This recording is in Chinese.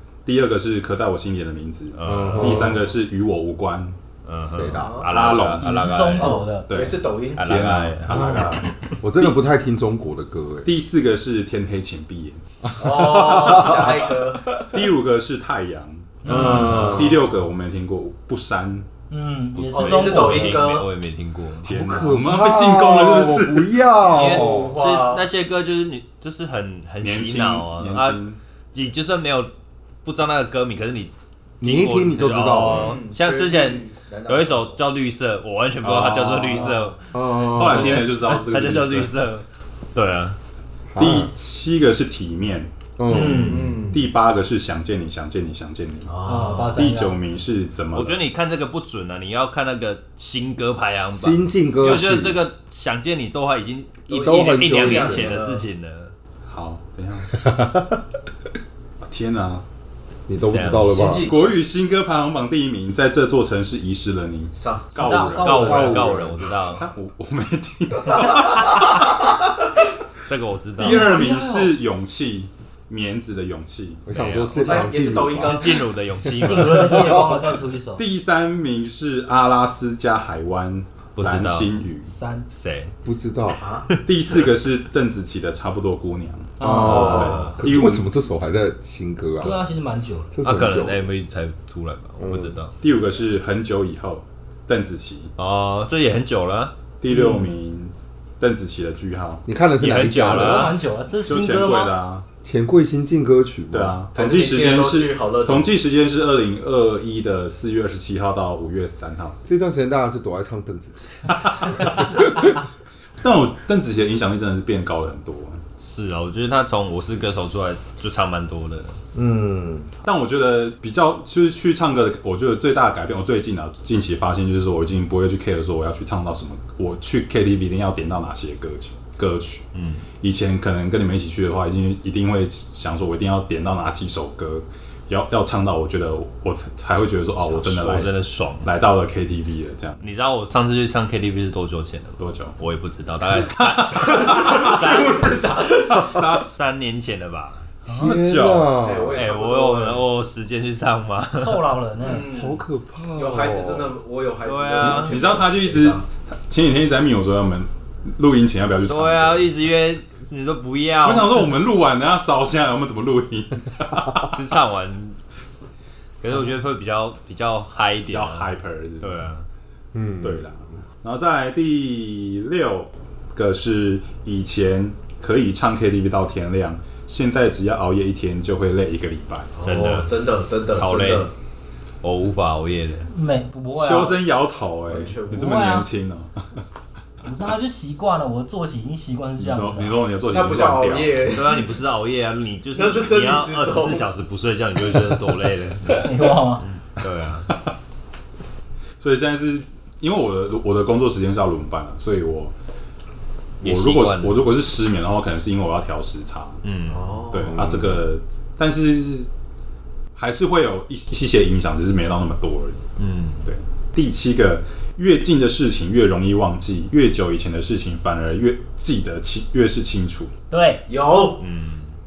第二个是刻在我心里的名字，嗯第三个是与我无关，嗯，谁的啊阿拉龙，阿阿拉你龙是中哦国的，对也，是 抖音阿，拉天啊龙，阿拉嘎我真的不太听中国的歌哎诶。第四个是天黑请闭 眼，哦，爱歌，第五个是太阳，嗯，第六个我没听过不删，嗯，也是哦中也是国啊抖的音歌我也没听过。天啊哪，可我们要怕哦！被进攻了是不我是？不因啊为要，哇是那些歌就是你就是很很 年洗轻，脑啊年啊！轻，你就算没有不知道那个歌名，可是你你一听你就知道了。嗯哦像之前有一首叫《绿色》，我完全不知道它叫做《绿色嗯，后来哦听了就知道》，是这它个就意叫《思。绿色》。对啊，第七个是体面，嗯，嗯，第八个是想见你，想见你，想见你。啊，八三第幺九名是怎么了？我觉得你看这个不准啊，你要看那个新歌排行榜。新晋因为歌我曲觉得这个想见你都还已经一都很一一久两以年前前的了事情了。好，等一下。 啊天哪、你都不知道了吧新？晋国语新歌排行榜第一名，在这座城市遗失了你。上告道人，告告人，人告人，我知道啊我我没听。这个，我知道。第二名是勇气，棉子的勇气。我想说是哎梁也是静抖音茹吧歌是进入的勇气 有吗？人也帮我再出一首第三名是阿拉斯加海湾不知道蓝心雨。三谁？不知道第四个是邓紫棋的《差不多姑娘》。哦。可第五为什么这首还在新歌啊对啊？啊，其实蛮久了。这首他啊可很久能哎 MV 才出来吧，我不知道。第五个是很久以后，邓紫棋。哦，这也很久了，第六名，邓紫棋的句号，你看的是哪一家也很久的了？都蛮久了，这是就新钱歌柜的吗？啊，钱柜新进歌曲吗对，啊。还统是计时间每天都去是好乐迪统计时间是二零二一的四月二十七号到五月三号。这段时间大家是躲在唱邓紫棋，但我邓紫棋的影响力真的是变高了很多。是啊，我觉得他从《我是歌手》出来就唱蛮多的。嗯，但我觉得比较就是去唱歌的，我觉得最大的改变，我最近啊近期发现就是说我已经不会去 care 说我要去唱到什么，我去 KTV 一定要点到哪些歌曲歌曲。嗯，以前可能跟你们一起去的话，已经一定会想说我一定要点到哪几首歌，要要唱到我觉得我才会觉得说哦，我真的来我真的爽。来到了 KTV 了，这样你知道我上次去唱 KTV 是多久前的吗？多久？我也不知道，大概三三三三年前了吧。么天久哎啊，我也哎、差不我多有了我有时间去唱吗？臭老人呢？嗯好可怕哦！有孩子真的，我有孩子真对啊的完全没有时间上。你知道他就一直他前几天一直在密我说我们录音前要不要去唱歌？对啊，一直约你都不要我，想说我们录完然后烧香，我们怎么录音？只唱完。可是我觉得会比较比较嗨一比点、较啊，。 hyper 是不是对啊，嗯，对啦。然后再来第六个是以前可以唱 KTV 到天亮，现在只要熬夜一天就会累一个礼拜。真的哦真的，真的，超真累的我无法熬夜的。没不不会修啊，身摇头哎、完全不会啊你这么年轻哦、不是他就习惯了，我的作息已经习惯是你这样说子啊你了。说你的作息那不叫熬乱掉，夜，对啊，你不是熬夜啊，你就是那是生理你要时二十钟四小时不睡觉，你就会觉得多累 了。你忘吗？对啊，所以现在是因为我的我的工作时间是要轮班了，所以我也我如果习惯是了我如果是失眠的话，可能是因为我要调时差。嗯，哦对、啊，这个但是还是会有一一些影响，只是没到那么多而已。嗯，对，第七个，越近的事情越容易忘记，越久以前的事情反而越记得清，越是清楚。对，有，